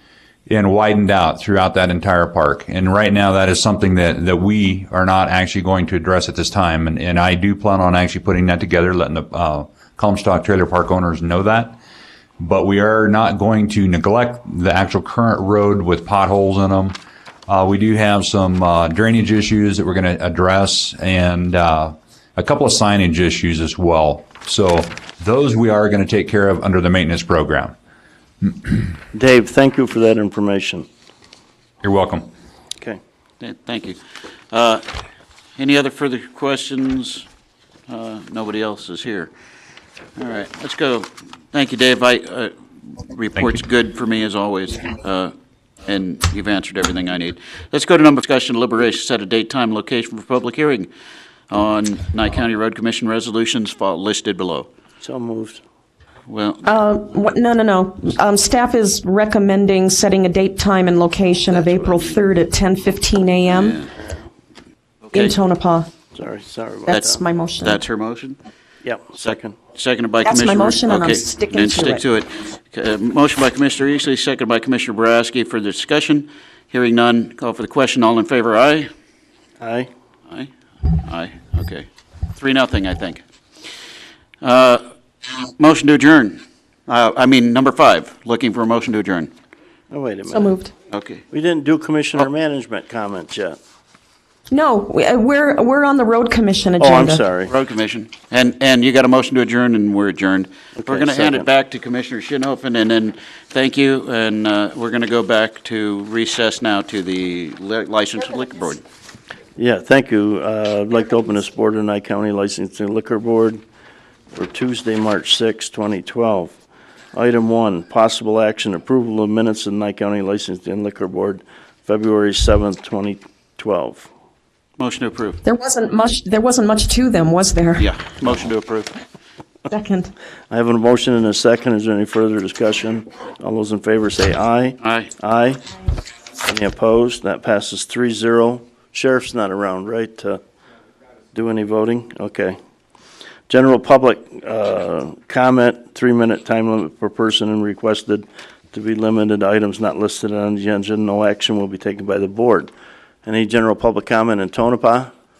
and widened out throughout that entire park. And right now, that is something that, that we are not actually going to address at this time. And, and I do plan on actually putting that together, letting the, uh, Comstock Trailer Park owners know that. But we are not going to neglect the actual current road with potholes in them. Uh, we do have some, uh, drainage issues that we're going to address and, uh, a couple of signage issues as well. So those we are going to take care of under the maintenance program. Dave, thank you for that information. You're welcome. Okay. Th- Thank you. Uh, Any other further questions? Uh, Nobody else is here. All right, let's go. Thank you, Dave. I, uh, report's good for me as always, uh, and you've answered everything I need. Let's go to number discussion deliberation, set a date, time, location for public hearing on Nye County Road Commission resolutions fol- listed below. So moved. Well, Um, What- No, no, no. Um, Staff is recommending setting a date, time, and location of April 3rd at 10:15 a.m. in okay, Tonopah. Sorry, sorry about that. That's my motion. that's her motion? Yep, second. Seconded by That's Commissioner. my motion, and I'm okay, sticking then to it. stick to it. Uh, Motion by Commissioner Eastley, seconded by Commissioner Boraski for discussion. Hearing none, call for the question. All in favor, aye? Aye. Aye? Aye, okay. Three, nothing, I think. Uh, Motion to adjourn. Uh, I mean, number five, looking for a motion to adjourn. Oh, wait a minute. So moved. Oh. Okay. We didn't do commissioner management comments yet. No, we- uh, we're, we're on the Road Commission Oh, agenda. I'm sorry. Road Commission. And, and you got a motion to adjourn, and we're adjourned. We're Okay, going to hand it second. back to Commissioner Shinhopin, and then, thank you, and uh, we're going to go back to recess now to the li- licensed liquor board. Yeah, thank you. Uh, I'd like to open this board of Nye County Licensing Liquor Board for Tuesday, March 6, 2012. Item one, possible action, approval of minutes of Nye County Licensing Liquor Board, February 7, 2012. Motion to approve. There wasn't much, there wasn't much to them, was there? Yeah, motion to approve. Second. I have a motion and a second. Is there any further discussion? All those in favor say aye. Aye. Aye. Any opposed? That passes three zero. Sheriff's not around, right, to do any voting? Okay. General public, uh, comment, three-minute time limit per person and requested to be limited to items not listed on the agenda. No action will be taken by the board. Any general public comment in Tonopah?